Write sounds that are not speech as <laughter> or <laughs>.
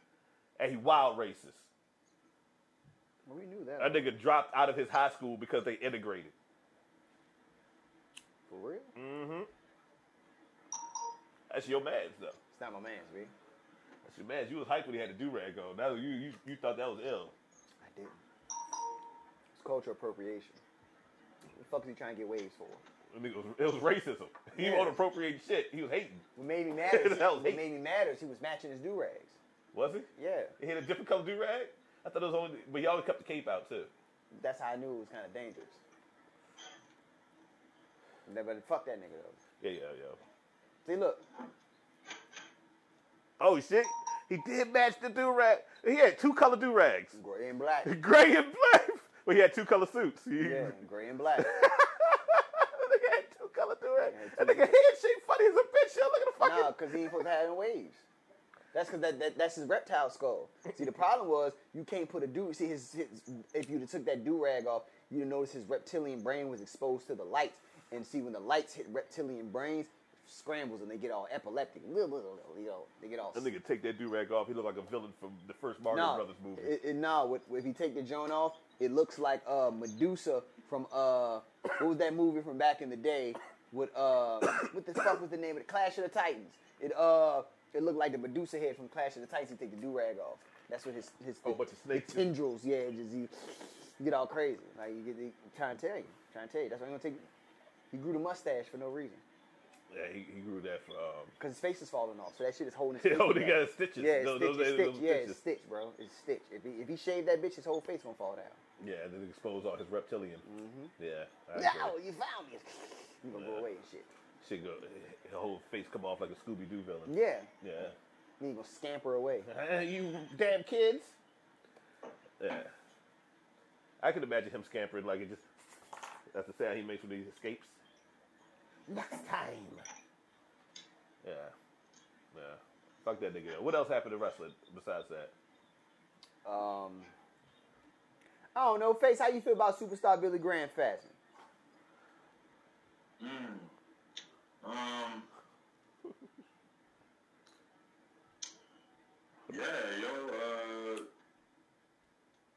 and he wild racist. Well, we knew that. That nigga dropped out of his high school because they integrated. For real? It's Mm-hmm. That's your man's though. not my man's, B. That's your man's. You was hyped when he had the do rag on. That was, you, you you thought that was ill. I didn't. It's cultural appropriation. What the fuck is he trying to get waves for? That nigga was- It was racism. <laughs> He Yeah. won't appropriate shit. He was hating. What <laughs> made me mad is That was what hate. made me mad is he was matching his do rags. Was he? Yeah, He had a different color do rag. I thought it was only, but y'all kept the cape out too. that's how I knew it was kind of dangerous. Yeah, But fuck that nigga though. Yeah, yeah, yeah. See, look, Oh shit, he did match the do rag. He had two color do rags, gray and black. <laughs> gray and black. Well, he had two color suits. <laughs> He- Yeah, gray and black. That nigga had two color do rag. Yeah, That two- nigga head shape funny as a bitch. Yo, look at the fucking. nah, cause he ain't supposed to have any waves. That's cause that, that that's his reptile skull. See, the problem was you can't put a do. See, his, his if you took that do rag off, you'd notice his reptilian brain was exposed to the lights. And see, when the lights hit reptilian brains, scrambles and they get all epileptic. You know, they get all. That nigga take that do rag off. He looked like a villain from the first Mario Nah, Brothers movie. It, it, nah, with- if you take the joint off, it looks like uh, Medusa from uh, what was that movie from back in the day? With uh, <coughs> what the fuck was the name of the Clash of the Titans? It uh, it looked like the Medusa head from Clash of the Titans. He take the do rag off. That's what his his Whole bunch of snakes. tendrils. Yeah, it just you, you get all crazy. Like you get he trying to tell you, trying to tell you. That's why he gonna take. He grew the mustache for no reason yeah, he, he grew that for. Um, because his face is falling off. So that shit is holding. <laughs> He His face only back. got stitches. Yeah, it's Those- stitch, those- it's stitch. those Yeah, it's stitches. stitch, bro. It's stitch. If he, if he shaved that bitch, his whole face gonna fall down. Yeah, and then expose all his reptilian. Mm-hmm. Yeah. I No, agree. you found me. You gonna go Yeah. away and shit. Shit go, his whole face come off like a Scooby Doo villain. Yeah. Yeah. Then you gonna scamper away. you damn kids. <laughs> Yeah. I could imagine him scampering like it just. That's the sound he makes when he escapes. Next time. Yeah. Yeah. Fuck that nigga. What else happened to wrestling besides that? Um, I don't know, Face. How you feel about superstar Billy Graham fasting? Mm. Um. Yeah, yo. Uh,